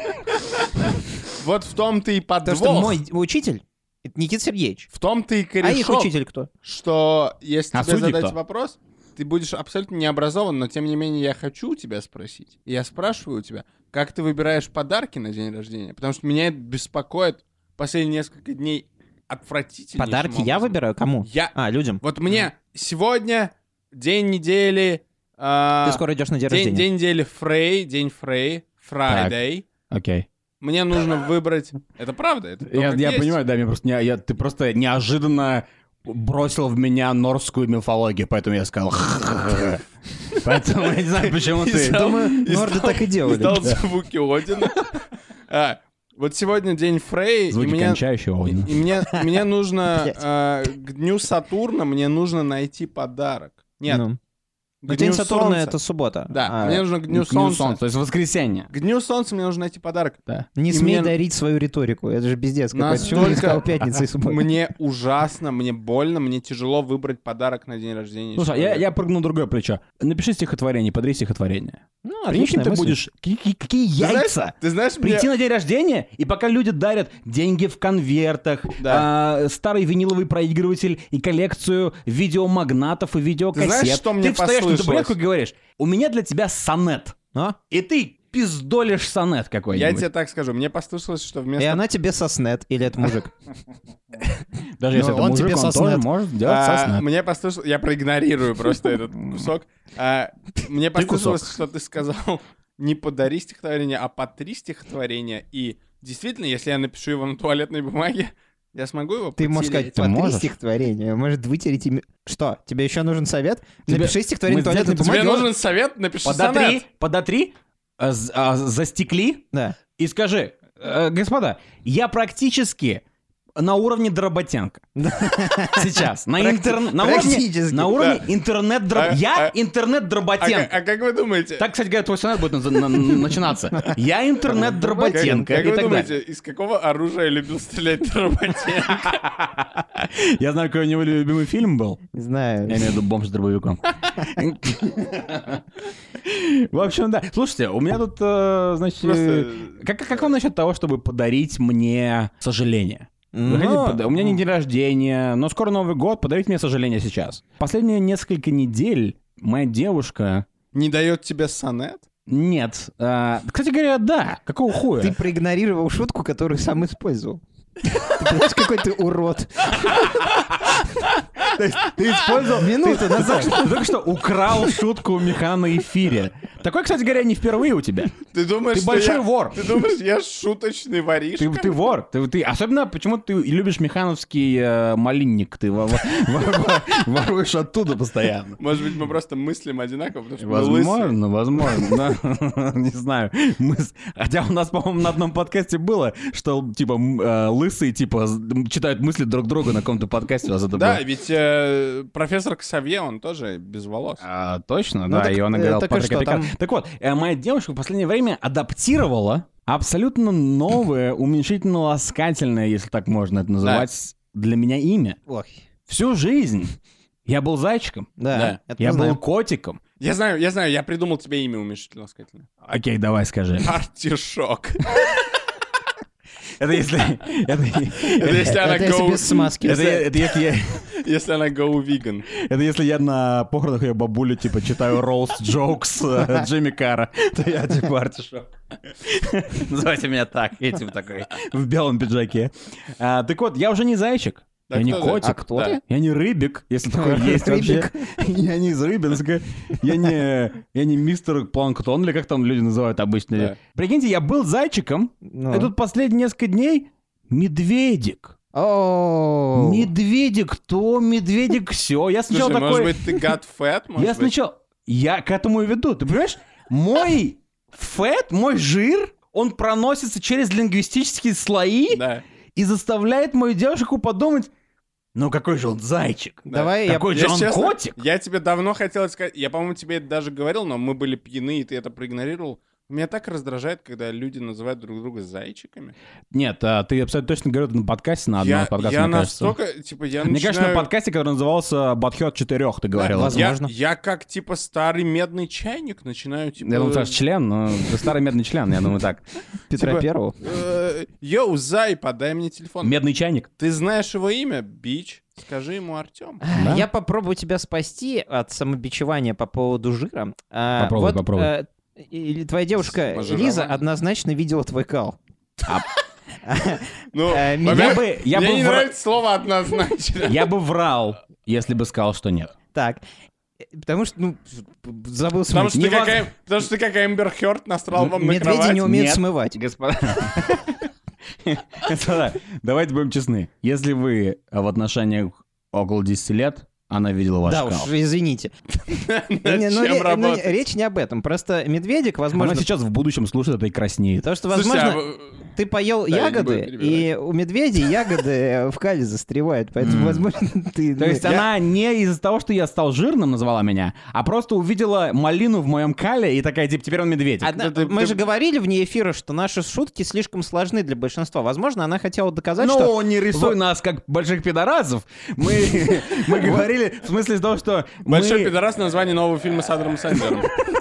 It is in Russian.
Вот в том-то и Потому подвох. что мой учитель Это Никита Сергеевич. В том-то и А их корешок, учитель кто? что если А тебе задать кто? вопрос, ты будешь абсолютно не образован, но тем не менее я хочу у тебя спросить. Я спрашиваю у тебя, как ты выбираешь подарки на день рождения? Потому что меня это беспокоит последние несколько дней отвратительно. Подарки я выбираю кому? Я... А, людям. Вот мне сегодня день недели... а, Ты скоро идешь на день день, рождения. день недели Фрей, день Фрей, Friday. Окей. Мне нужно выбрать... Это правда? Это то, Я, я есть. понимаю, да, мне просто не- я, ты просто неожиданно бросил в меня норскую мифологию, поэтому я сказал. Поэтому я не знаю, почему И ты. Думаю, и норды так и делали. Издал звуки Одина. А, Вот сегодня день Фрей, и Звуки мне, кончающего и, и мне, мне нужно а, к дню Сатурна мне нужно найти подарок. Нет, Ну. Ну, День Сатурна Солнца. это суббота. Да, А, мне нужно к дню К дню Солнца. солнца, то есть воскресенье. К дню Солнца мне нужно найти подарок. Не И смей мне- дарить свою риторику. Это же пиздец. Почему не Настолько сказал пятница и суббота? Мне ужасно, мне больно, мне тяжело выбрать подарок на день рождения. Слушай, я, человека. я прыгну на другое плечо. Напиши стихотворение, подари стихотворение. Ну, Прикинь, ты мысль. будешь... Какие, какие Ты знаешь- яйца! Ты знаешь, мне... Прийти на день рождения, и пока люди дарят деньги в конвертах, Да. а, старый виниловый проигрыватель и коллекцию видеомагнатов и видеокассет. Ты знаешь, что мне Ты встаешь табуретку и говоришь, у меня для тебя сонет. А? И ты пиздолишь сонет Я какой-нибудь. тебе так скажу, мне послышалось, что И вместо... она тебе соснет, или это мужик? Даже если Ну, это он мужик, тебе он тоже может делать А, соснет. Мне послышалось... Я проигнорирую просто этот кусок. А, Мне послышалось, что ты сказал не подари стихотворение, а потри стихотворение. И действительно, если я напишу его на туалетной бумаге, я смогу его Ты можешь сказать? Ты можешь? стихотворение, может вытереть ими... Что, тебе еще нужен совет? Тебе- Напиши стихотворение туалетной сделали- Тебе нужен совет? Напиши Подотри, сонет. подотри, а, а, застекли Да. и скажи, «Э, господа, я практически на уровне Дроботенко. Сейчас. На, интер- на уровне, на уровне интернет А- Я а- интернет А, Дроботенко. как- а как вы думаете? Так, кстати говоря, твой сонет будет наз- на- начинаться. Я интернет Дроботенко. Как и вы думаете, далее. из какого оружия любил стрелять Дроботенко? Я знаю, какой у него любимый фильм был. Не знаю. Я имею в виду бомж с дробовиком. В общем, да. Слушайте, у меня тут, э, значит, как, как вам насчет того, чтобы подарить мне сожаление? Ну, пода- У меня не день рождения, но скоро Новый год, подарите мне сожаление сейчас. Последние несколько недель моя девушка... Не дает тебе сонет? Нет. а, кстати говоря, да. Какого хуя? Ты проигнорировал шутку, которую сам использовал. Ты понимаешь, какой ты урод. Ты использовал... Минуту назад. Ты только что украл шутку у Миха на эфире. Такой, кстати говоря, не впервые у тебя. Ты думаешь, Ты большой я- вор. Ты думаешь, я шуточный воришка? Ты, ты вор. Ты, ты- особенно почему ты любишь механовский э, малинник. Ты во- во- во- воруешь оттуда постоянно. Может быть, мы просто мыслим одинаково, потому что. Возможно, возможно. Не знаю. Хотя у нас, по-моему, на одном подкасте было, что, типа, э, лысые, типа, читают мысли друг друга на каком-то подкасте. Да, ведь э, профессор Ксавье, он тоже без волос. А, точно, Ну да, так, и он э, играл так что, Пикар. там- Так вот, э, моя девушка в последнее время адаптировала абсолютно новое, уменьшительно-ласкательное, если так можно это называть, для меня имя. Ой. Всю жизнь я был зайчиком, Да, я был знаем. котиком. Я знаю, я знаю, я придумал тебе имя уменьшительно ласкательное. Окей, давай скажи. Артишок. Это если... Это если она go... без смазки. это- если я... Если она go vegan. Это если я на похоронах ее бабули, типа, читаю роуст джокс э, Джимми Карра, то я типа артишок. Называйте меня так, я типа такой, в белом пиджаке. А, так вот, я уже не зайчик, Да я не кто котик. А кто ты? Я не рыбик, если такой есть вообще. Я не из Рыбинска. Я не, я не мистер Планктон, или как там люди называют обычно. Да. Прикиньте, я был зайчиком, Ну. и тут последние несколько дней медведик. О, Медведик то, медведик все. Я сначала Слушай, такой... может быть, ты got fat? Может Я быть? сначала... Я к этому и веду. Ты понимаешь? Мой фэт, мой жир, он проносится через лингвистические слои Да. и заставляет мою девушку подумать, ну какой же он зайчик. Давай я... Какой же Если он честно, котик. Я тебе давно хотел сказать, я, по-моему, тебе это даже говорил, но мы были пьяны, и ты это проигнорировал. Меня так раздражает, когда люди называют друг друга зайчиками. Нет, а, ты абсолютно точно говорил на подкасте, на одном я из подкастов, я мне кажется. настолько, типа, я Мне кажется, на начинаю- подкасте, который назывался Батхет 4, ты говорил. Я- Возможно. Я, как, типа, старый медный чайник начинаю, типа... Я думаю, Саш, член, но ты старый медный член, я думаю так. Петра типа, Первого. э, Йоу, зай, подай мне телефон. Медный чайник. Ты знаешь его имя? Бич. Скажи ему Артем. Да? Я попробую тебя спасти от самобичевания по поводу жира. А, Попробуй, вот, попробуй. Э, и- твоя девушка. Лиза однозначно видела твой кал. Ну, Э, меня Я бы, я мне бы, не вра- нравится слово однозначно. я бы врал, если бы сказал, что нет. Так. Э, Потому что, ну, забыл Потому смыть. что, потому что ты как Эмбер Хёрд насрал вам на Медведи кровать. не умеют Нет. смывать. Господа. Господа, давайте будем честны. Если вы в отношениях около 10 лет, она видела ваш Да уж, кал. извините. Ну, ну, речь не об этом. Просто медведик, возможно... Она сейчас в будущем слушает это и краснеет. Потому что, возможно, а ты поел ягоды, и у медведей ягоды в кале застревают. Поэтому, возможно, ты... То есть ну, она не из-за того, что я стал жирным, назвала меня, а просто увидела малину в моем кале и такая, типа, теперь он медведик. Мы же говорили вне эфира, что наши шутки слишком сложны для большинства. Возможно, она хотела доказать, ну, что... не рисуй нас как больших пидорасов. Мы, мы говорили, в смысле того, что Большой мы, пидорас название нового фильма с Адамом Сэндлером.